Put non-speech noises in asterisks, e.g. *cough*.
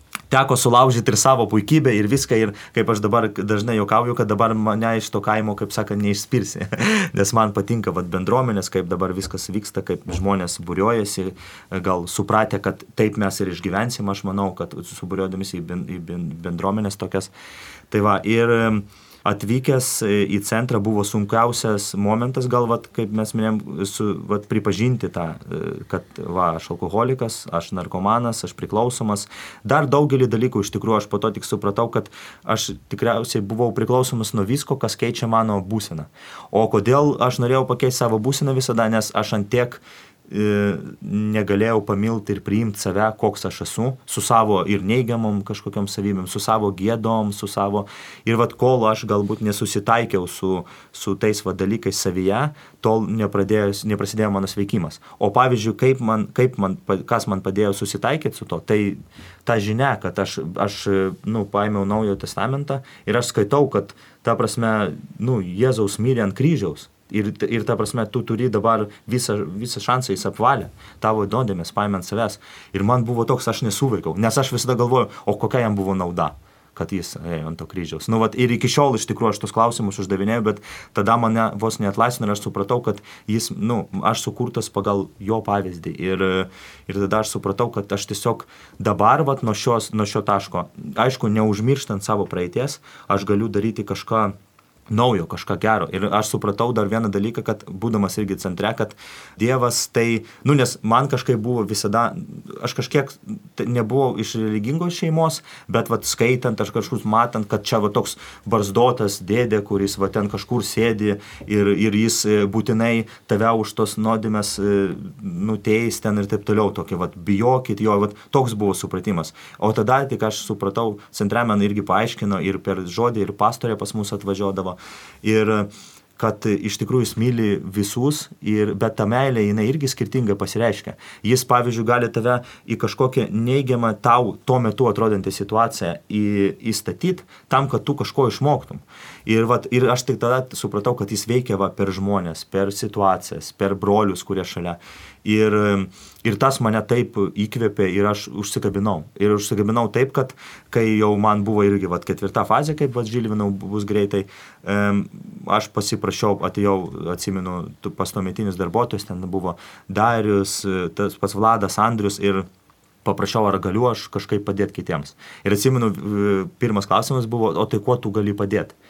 teko sulaužyti ir savo puikybę ir viską ir kaip aš dabar dažnai juokauju, kad dabar mane iš to kaimo, kaip sakant, neišspirsi, *laughs* nes man patinka vat, bendruomenės, kaip dabar viskas vyksta, kaip žmonės būriojasi, gal supratę, kad taip mes ir išgyvensim, aš manau, kad subūriuodamis į bendruomenės tokias. Tai va, ir atvykęs į centrą buvo sunkiausias momentas, gal, vat, kaip mes minėjom, su, vat, pripažinti tą, kad va, aš alkoholikas, aš narkomanas, aš priklausomas. Dar daugelį dalykų iš tikrųjų aš po to tik supratau, kad aš tikriausiai buvau priklausomas nuo visko, kas keičia mano būseną. O kodėl aš norėjau pakeisti savo būseną visada, nes aš ant tiek negalėjau pamilti ir priimti save, koks aš esu, su savo ir neigiamom kažkokiam savybėm, su savo gėdom, su savo... Ir vad kol aš galbūt nesusitaikiau su, su tais va dalykais savyje, tol neprasidėjo mano sveikimas. O pavyzdžiui, kaip man, kaip man, kas man padėjo susitaikyti su to, tai ta žinia, kad aš, aš nu, paėmiau naujojo testamentą ir aš skaitau, kad ta prasme, nu, Jėzaus mirė ant kryžiaus Ir, ir ta prasme, tu turi dabar visą, visą šansą, jis apvalė tavo nuodėmės, paėmė ant savęs. Ir man buvo toks, aš nesuveikau, nes aš visada galvoju, o kokia jam buvo nauda kad jis ėjo ant to kryžiaus. Nu, vat, ir iki šiol iš tikrųjų aš tos klausimus uždavinėjau, bet tada mane vos neatlaisvino ir aš supratau, kad jis, nu, aš sukurtas pagal jo pavyzdį. Ir, ir tada aš supratau, kad aš tiesiog dabar, vat, nuo, šios, nuo šio taško, aišku, neužmirštant savo praeities, aš galiu daryti kažką naujo, kažką gero. Ir aš supratau dar vieną dalyką, kad būdamas irgi centre, kad Dievas tai, nu nes man kažkaip buvo visada, aš kažkiek nebuvau iš religingos šeimos, bet vad skaitant, aš kažkur matant, kad čia va toks barzdotas dėdė, kuris va ten kažkur sėdi ir, ir jis e, būtinai tave už tos nuodėmės e, nuteis ten ir taip toliau, tokie va bijokit jo, va toks buvo supratimas. O tada tik aš supratau, centre man irgi paaiškino ir per žodį, ir pastorė pas mus atvažiuodavo Ir kad iš tikrųjų jis myli visus, ir, bet ta meilė jinai irgi skirtingai pasireiškia. Jis, pavyzdžiui, gali tave į kažkokią neigiamą tau tuo metu atrodantį situaciją įstatyti tam, kad tu kažko išmoktum. Ir, vat, ir aš tik tada supratau, kad jis veikia va, per žmonės, per situacijas, per brolius, kurie šalia. Ir, ir tas mane taip įkvėpė ir aš užsikabinau. Ir užsikabinau taip, kad kai jau man buvo irgi vat, ketvirta fazė, kaip vas žilvinau bus greitai, um, aš pasiprašiau, atėjau, atsimenu, pas tuometinius darbuotojus, ten buvo Darius, tas pats Vladas, Andrius ir paprašiau, ar galiu aš kažkaip padėti kitiems. Ir atsimenu, pirmas klausimas buvo, o tai kuo tu gali padėti?